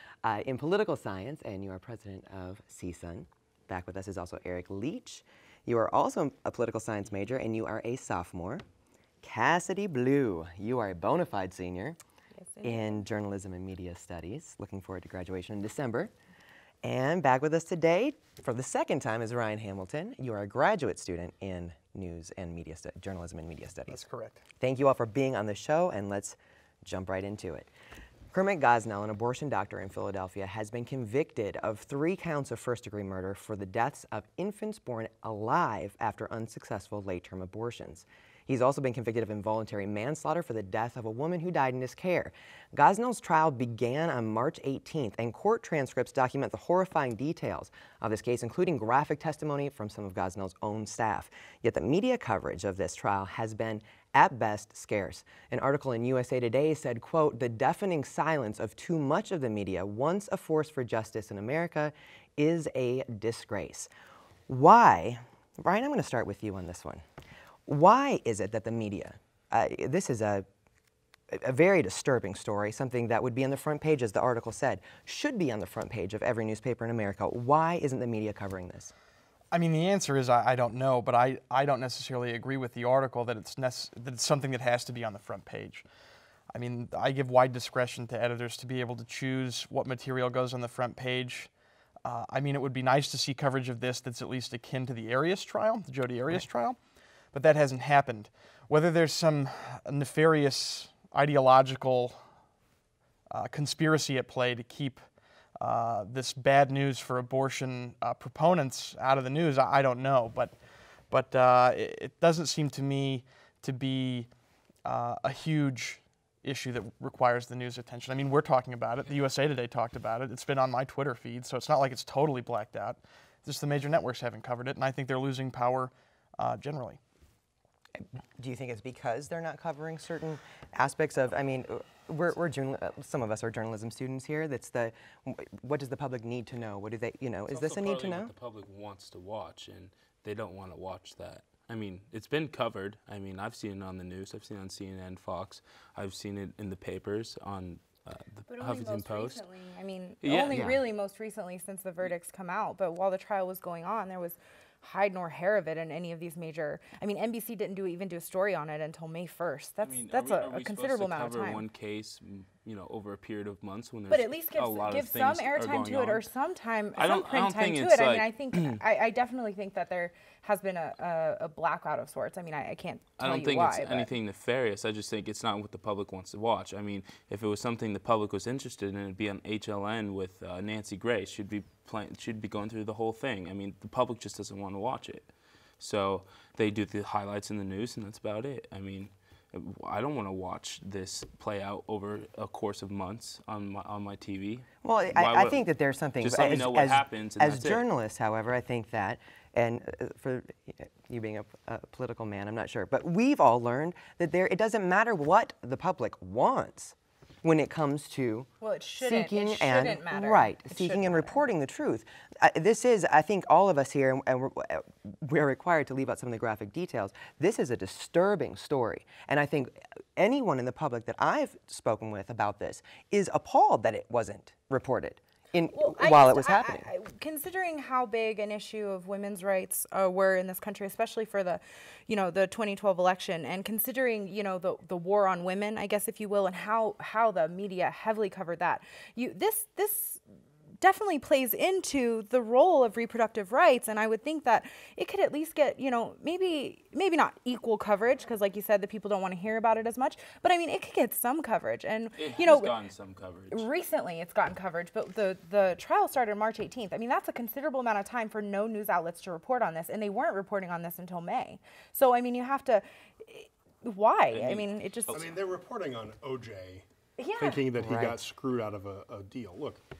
uh, in political science, and you are president of CSUN. Back with us is also Eric Leach. You are also a political science major, and you are a sophomore. Cassidy Blue, you are a bona fide senior yes, in journalism and media studies. Looking forward to graduation in December. And back with us today for the second time is Ryan Hamilton. You are a graduate student in news and media journalism and media studies. That's correct. Thank you all for being on the show, and let's jump right into it. Kermit Gosnell, an abortion doctor in Philadelphia, has been convicted of three counts of first degree murder for the deaths of infants born alive after unsuccessful late term abortions. He's also been convicted of involuntary manslaughter for the death of a woman who died in his care. Gosnell's trial began on March 18th, and court transcripts document the horrifying details of this case, including graphic testimony from some of Gosnell's own staff. Yet the media coverage of this trial has been at best scarce. An article in USA Today said, quote, the deafening silence of too much of the media, once a force for justice in America, is a disgrace. Why, Ryan, I'm going to start with you on this one. Why is it that the media, uh, this is a, a very disturbing story, something that would be on the front page, as the article said, should be on the front page of every newspaper in America. Why isn't the media covering this? I mean, the answer is I, I, don't know, but I, I don't necessarily agree with the article that it's, that it's something that has to be on the front page. I mean, I give wide discretion to editors to be able to choose what material goes on the front page. Uh, I mean, it would be nice to see coverage of this that's at least akin to the Arias trial, the Jodi Arias right. trial, but that hasn't happened. Whether there's some nefarious ideological uh, conspiracy at play to keep uh, this bad news for abortion uh, proponents out of the news, I, I don't know. But, but uh, it, it, doesn't seem to me to be uh, a huge issue that requires the news attention. I mean, we're talking about it. The USA Today talked about it. It's been on my Twitter feed, so it's not like it's totally blacked out. Just the major networks haven't covered it, and I think they're losing power uh, generally. Do you think it's because they're not covering certain aspects of, I mean, we're, we're journal, uh, some of us are journalism students here. That's the, what does the public need to know? What do they, you know, it's is this a need to know? the public wants to watch, and they don't want to watch that. I mean, it's been covered. I mean, I've seen it on the news. I've seen it on CNN, Fox. I've seen it in the papers on uh, the but Huffington only most Post. Recently. I mean, yeah, only yeah. really most recently since the verdicts come out. But while the trial was going on, there was hide nor hair of it in any of these major. I mean, NBC didn't do even do a story on it until May 1st. That's I mean, that's we, a, a considerable amount of time. one case, mm. You know, over a period of months when there's but at least give, give some airtime to it or some time, I some print time to it. Like I mean, I think I, I, definitely think that there has been a, a, a blackout of sorts. I mean, I, I can't. I don't think why, it's anything nefarious. I just think it's not what the public wants to watch. I mean, if it was something the public was interested in, it'd be on HLN with uh, Nancy Grace. She'd be playing. She'd be going through the whole thing. I mean, the public just doesn't want to watch it. So they do the highlights in the news, and that's about it. I mean, I don't want to watch this play out over a course of months on my, on my TV. Well, I, I, think that there's something. Just let as, me know what as, happens. as journalists, it. however, I think that, and uh, for you being a, a, political man, I'm not sure, but we've all learned that there it doesn't matter what the public wants when it comes to well, it seeking it and matter. right it seeking and reporting the truth. Uh, this is, I think, all of us here, and we're, uh, we're, required to leave out some of the graphic details. This is a disturbing story, and I think anyone in the public that I've spoken with about this is appalled that it wasn't reported in, well, while just, it was happening. I, I, considering how big an issue of women's rights uh, were in this country, especially for the, you know, the 2012 election, and considering you know the the war on women, I guess if you will, and how how the media heavily covered that, you this this definitely plays into the role of reproductive rights and i would think that it could at least get you know maybe maybe not equal coverage because like you said the people don't want to hear about it as much but i mean it could get some coverage and it you know gotten some coverage. recently it's gotten coverage but the the trial started march 18th i mean that's a considerable amount of time for no news outlets to report on this and they weren't reporting on this until may. So i mean you have to why? I mean, I mean it just i mean they're reporting on oj yeah. thinking that he right. got screwed out of a, a deal. Look